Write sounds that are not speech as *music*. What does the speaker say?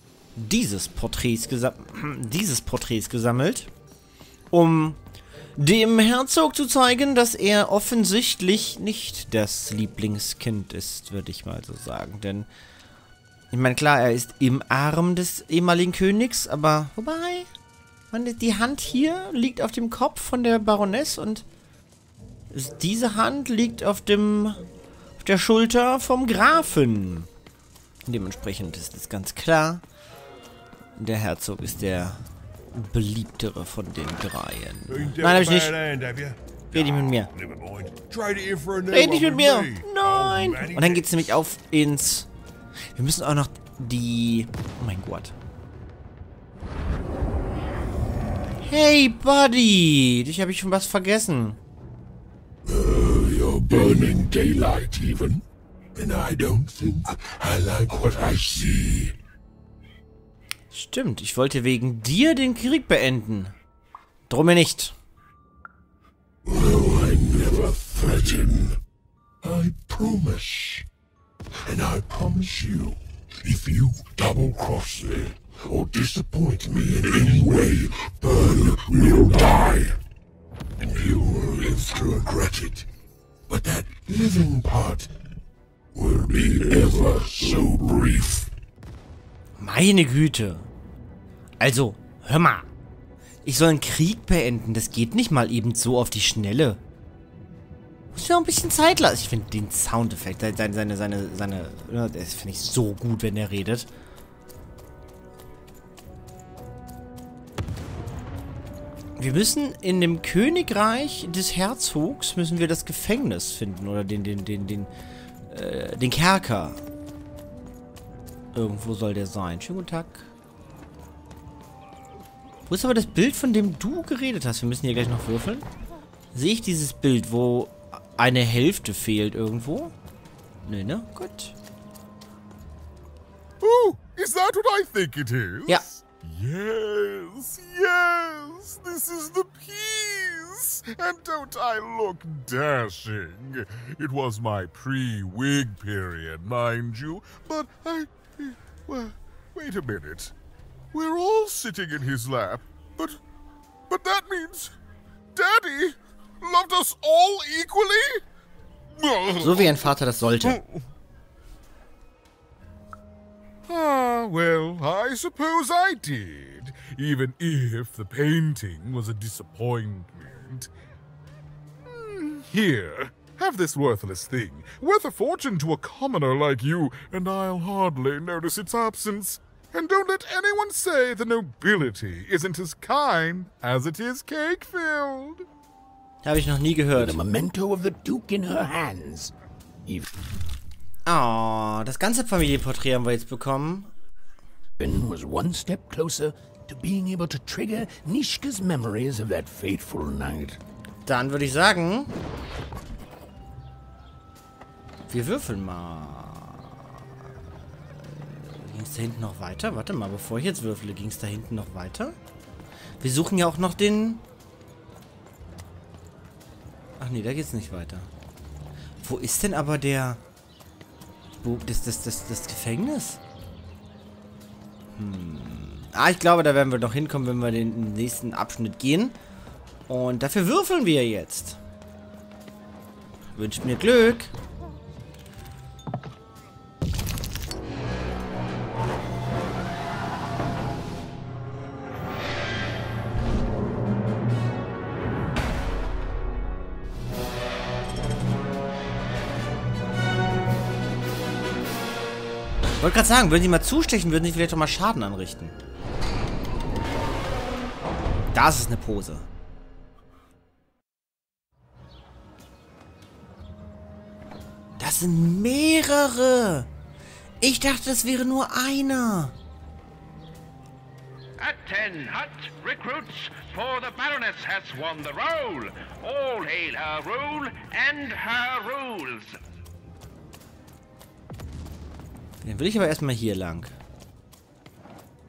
dieses Porträts, *clears throat* dieses Porträts gesammelt, um dem Herzog zu zeigen, dass er offensichtlich nicht das Lieblingskind ist, würde ich mal so sagen. Denn, ich meine, klar, er ist im Arm des ehemaligen Königs, aber wobei, die Hand hier liegt auf dem Kopf von der Baroness und diese Hand liegt auf dem auf der Schulter vom Grafen. Dementsprechend ist es ganz klar, der Herzog ist der beliebtere von den dreien. Nein, hab ich nicht. Red nicht mit mir. Red nicht mit mir. Nein. Und dann geht es nämlich auf ins... Wir müssen auch noch die... Oh mein Gott. Hey, Buddy. Dich habe ich schon was vergessen. Burning daylight even. And I don't think I like what I see. Stimmt, ich wollte wegen dir den Krieg beenden. Drum mir nicht. Oh, I never threaten. I promise. And I promise you, if you double-cross me or disappoint me in any way, Burn will die. And you will live to regret it. But that living part will be ever so brief. Meine Güte. Also, hör mal. Ich soll einen Krieg beenden. Das geht nicht mal eben so auf die Schnelle. Muss mir auch ein bisschen Zeit lassen. Ich finde den Soundeffekt, seine, seine, seine, seine, das finde ich so gut, wenn er redet. Wir müssen in dem Königreich des Herzogs müssen wir das Gefängnis finden oder den, den, den, den, äh, den Kerker. Irgendwo soll der sein. Schönen guten Tag. Wo ist aber das Bild, von dem du geredet hast? Wir müssen hier gleich noch würfeln. Sehe ich dieses Bild, wo eine Hälfte fehlt irgendwo? Nee, ne? Gut. Oh, is that what I think it is? Ja. Yes, yes, this is the piece. And don't I look dashing? It was my pre-wig period, mind you, but I... Well, wait a minute. We're all sitting in his lap, but... But that means... Daddy loved us all equally? So wie ein Vater das sollte. Oh, Ah, well, I suppose I did, even if the painting was a disappointment. Hmm, Here, have this worthless thing, worth a fortune to a commoner like you, and I'll hardly notice its absence. And don't let anyone say the nobility isn't as kind as it is cake-filled. Habe ich noch nie gehört. The memento of the Duke in her hands. Even Oh, das ganze Familienporträt haben wir jetzt bekommen. Was one step closer to being able to trigger Nishka's memories of that fateful night. Dann würde ich sagen... Wir würfeln mal. Ging es da hinten noch weiter? Warte mal, bevor ich jetzt würfele, ging es da hinten noch weiter? Wir suchen ja auch noch den... Ach nee, da geht's nicht weiter. Wo ist denn aber der... Wo, das, das, das, das Gefängnis? Hm. Ah, ich glaube, da werden wir noch hinkommen, wenn wir den nächsten Abschnitt gehen. Und dafür würfeln wir jetzt. Wünscht mir Glück. Gerade sagen, würden sie mal zustechen, würden sie vielleicht doch mal Schaden anrichten. Das ist eine Pose. Das sind mehrere. Ich dachte, das wäre nur einer. At 10, hut recruits, for the Baroness has won the roll. All hail her rule and her rules. Dann will ich aber erstmal hier lang.